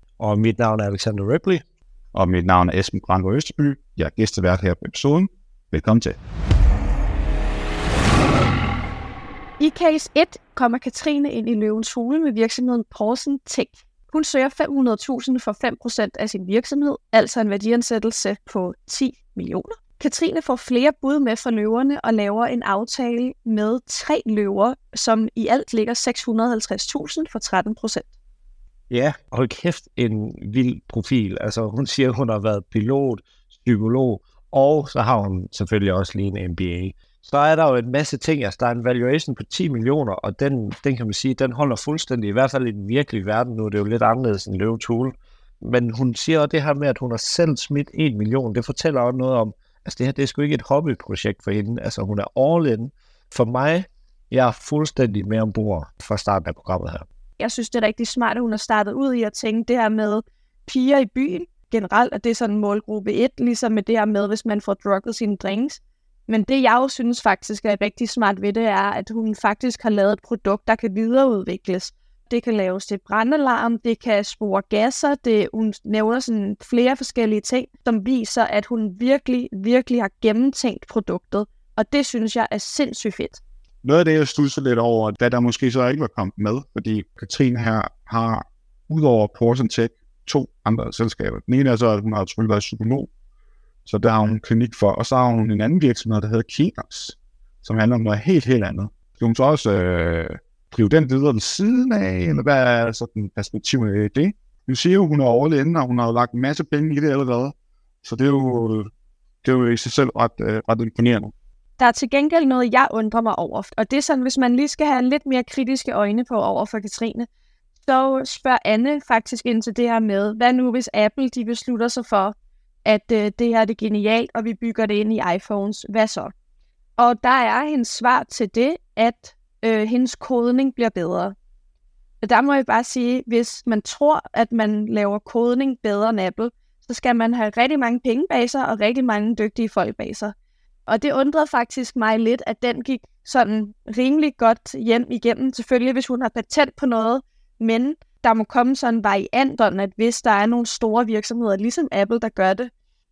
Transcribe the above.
Og mit navn er Alexander Ripley. Og mit navn er Esben Brandgaard Østerby. Jeg er gæstevært her på episoden. Velkommen til. I case 1 kommer Katrine ind i Løvens Hule med virksomheden Porsen Tech. Hun søger 500.000 for 5% af sin virksomhed, altså en værdiansættelse på 10 millioner. Katrine får flere bud med fra løverne og laver en aftale med tre løver, som i alt ligger 650.000 for 13 procent. Ja, hold kæft, en vild profil. Altså, hun siger, hun har været pilot, psykolog, og så har hun selvfølgelig også lige en MBA. Så er der jo en masse ting. Altså, der er en valuation på 10 millioner, og den, den kan man sige, den holder fuldstændig, i hvert fald i den virkelige verden. Nu er det jo lidt anderledes end Løve Men hun siger også det her med, at hun har selv smidt 1 million. Det fortæller også noget om, Altså det her, det er sgu ikke et hobbyprojekt for hende. Altså hun er all in. For mig, jeg er fuldstændig med ombord fra starten af programmet her. Jeg synes, det er rigtig smart, at hun har startet ud i at tænke det her med piger i byen generelt, at det er sådan målgruppe 1, ligesom med det her med, hvis man får drukket sine drinks. Men det, jeg jo synes faktisk er rigtig smart ved det, er, at hun faktisk har lavet et produkt, der kan videreudvikles det kan laves til brandalarm, det kan spore gasser, det, hun nævner sådan flere forskellige ting, som viser, at hun virkelig, virkelig har gennemtænkt produktet. Og det synes jeg er sindssygt fedt. Noget af det, jeg studser lidt over, da der måske så ikke var kommet med, fordi Katrine her har, udover Porsen Tech, to andre selskaber. Den ene er så, at hun har selvfølgelig været psykolog, så der har hun en klinik for, og så har hun en anden virksomhed, der hedder Kinox, som handler om noget helt, helt andet. Hun så også øh, drive den videre ved siden af, eller hvad er sådan perspektivet i det? Nu siger jo, hun er overlægen, og hun har jo lagt en masse penge i det allerede. Så det er jo, det er jo i sig selv ret, øh, ret imponerende. Der er til gengæld noget, jeg undrer mig over. Og det er sådan, hvis man lige skal have lidt mere kritiske øjne på over for Katrine, så spørger Anne faktisk ind til det her med, hvad nu hvis Apple de beslutter sig for, at øh, det her det er genialt, og vi bygger det ind i iPhones. Hvad så? Og der er hendes svar til det, at øh, hendes kodning bliver bedre. Og der må jeg bare sige, hvis man tror, at man laver kodning bedre end Apple, så skal man have rigtig mange penge bag sig og rigtig mange dygtige folk bag sig. Og det undrede faktisk mig lidt, at den gik sådan rimelig godt hjem igennem. Selvfølgelig, hvis hun har patent på noget, men der må komme sådan varianterne, at hvis der er nogle store virksomheder, ligesom Apple, der gør det,